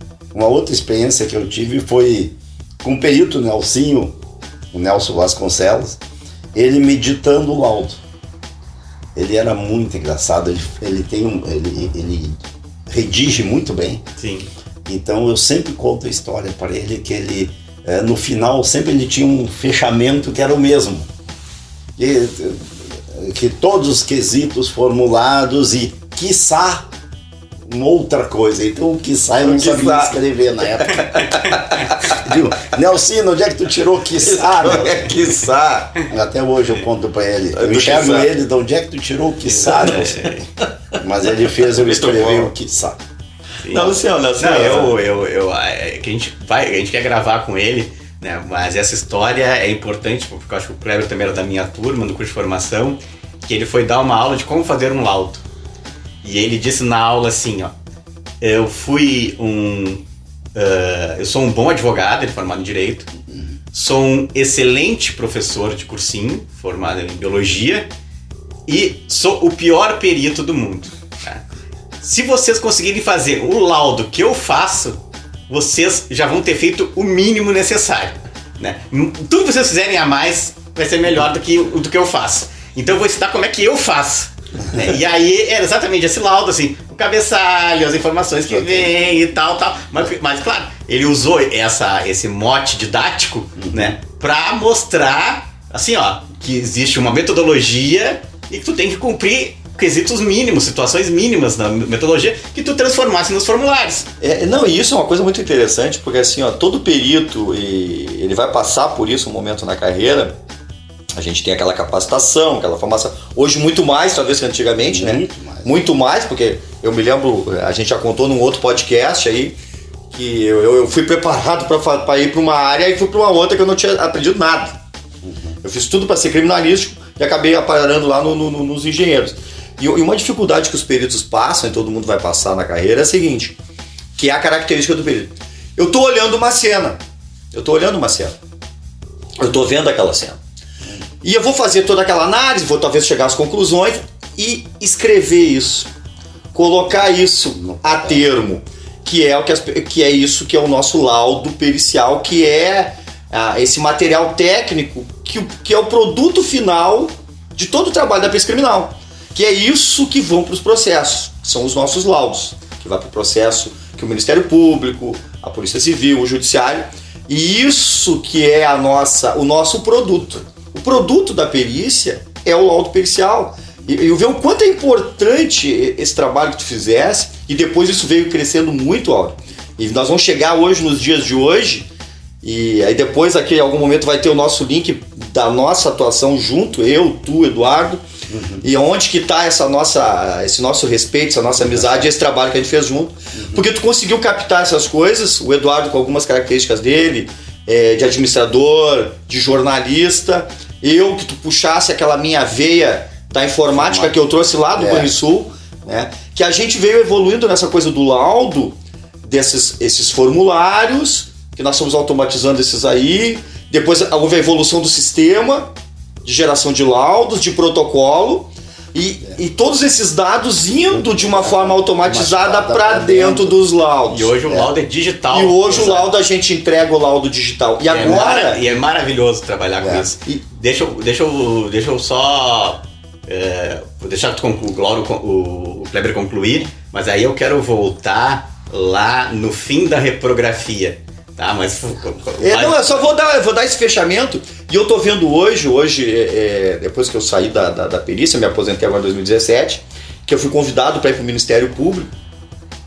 uma outra experiência que eu tive foi com o perito Nelsinho, o Nelson Vasconcelos, ele meditando o laudo. Ele era muito engraçado, ele, ele tem um. Ele, ele redige muito bem. Sim. Então eu sempre conto a história para ele que ele eh, no final sempre ele tinha um fechamento que era o mesmo. E, que todos os quesitos formulados e quiçá uma outra coisa. Então o quiçá eu não Quiçá. sabia escrever na época. Digo, Nelsino, onde é que tu tirou quiçá? Nelson?" É, quiçá. Até hoje eu conto para ele. É Eu do enxergo quiçá. ele, de onde é que tu tirou o quiçá, Nelson? Mas ele fez eu escrever o quiçá. Sim. Não, Luciano, Não, Luciano. eu, eu, eu, é que a gente vai, a gente quer gravar com ele, né? Mas essa história é importante, porque eu acho que o Kleber também era da minha turma, no curso de formação, que ele foi dar uma aula de como fazer um laudo. E ele disse na aula assim, ó, eu fui um, ah, eu sou um bom advogado, ele é formado em direito, sou um excelente professor de cursinho, formado em biologia, e sou o pior perito do mundo. tá? Se vocês conseguirem fazer o laudo que eu faço, vocês já vão ter feito o mínimo necessário. Né? Tudo que vocês fizerem a mais vai ser melhor do que, do que eu faço. Então eu vou ensinar como é que eu faço. né? E aí era exatamente esse laudo, assim, o cabeçalho, as informações que vem e tal, tal. Mas, mas claro, ele usou essa, esse mote didático, né, pra mostrar, assim, ó, que existe uma metodologia e que tu tem que cumprir quesitos mínimos, situações mínimas na metodologia que tu transformasse nos formulários. É, não, e isso é uma coisa muito interessante, porque assim, ó, todo perito, e ele vai passar por isso um momento na carreira. A gente tem aquela capacitação, aquela formação. Hoje muito mais, talvez que antigamente, né? Muito mais. Muito mais, porque eu me lembro, a gente já contou num outro podcast aí, que eu, eu- fui preparado para ir para uma área e fui para uma outra que eu não tinha aprendido nada. Eu fiz tudo para ser criminalístico e acabei aparando lá no- no- no- nos engenheiros. E, e uma dificuldade que os peritos passam, e todo mundo vai passar na carreira, é a seguinte, que é a característica do perito. Eu tô olhando uma cena. Eu tô olhando uma cena. Eu tô vendo aquela cena. E eu vou fazer toda aquela análise, vou talvez chegar às conclusões e escrever isso. Colocar isso a termo, que é o que, as- que é isso que é o nosso laudo pericial, que é ah, esse material técnico que, que é o produto final de todo o trabalho da pesquisa criminal. Que é isso que vão para os processos, que são os nossos laudos, que vai para o processo que o Ministério Público, a Polícia Civil, o Judiciário, e isso que é a nossa, o nosso produto. O produto da perícia é o laudo pericial. E eu vejo o quanto é importante esse trabalho que tu fizesse, e depois isso veio crescendo muito, Auro. E nós vamos chegar hoje, nos dias de hoje, e aí depois aqui em algum momento vai ter o nosso link da nossa atuação junto, eu, tu, Eduardo, e onde que tá essa nossa, esse nosso respeito, essa nossa amizade, esse trabalho que a gente fez junto. Porque tu conseguiu captar essas coisas, o Eduardo com algumas características dele, é, de administrador, de jornalista, eu que tu puxasse aquela minha veia da informática que eu trouxe lá do É. Banrisul, né? Que a gente veio evoluindo nessa coisa do laudo, desses esses formulários, que nós estamos automatizando esses aí. Depois houve a evolução do sistema de geração de laudos, de protocolo. E, e todos esses dados indo de uma forma automatizada para pra dentro dentro. dos laudos. E hoje o É. laudo é digital. E hoje o Exato. laudo a gente entrega o laudo digital. E E é, agora. mara- e é maravilhoso trabalhar com É. isso. E- Deixa eu, deixa eu, deixa eu só. É, vou deixar tu conclu- o, Glauro con- o, o Kleber concluir, mas aí eu quero voltar lá no fim da reprografia. Tá? Mas. É, não, eu só vou dar, vou dar esse fechamento. E eu tô vendo hoje, hoje, é, é, depois que eu saí da, da, da perícia, me aposentei agora em 2017, que eu fui convidado para ir para o Ministério Público.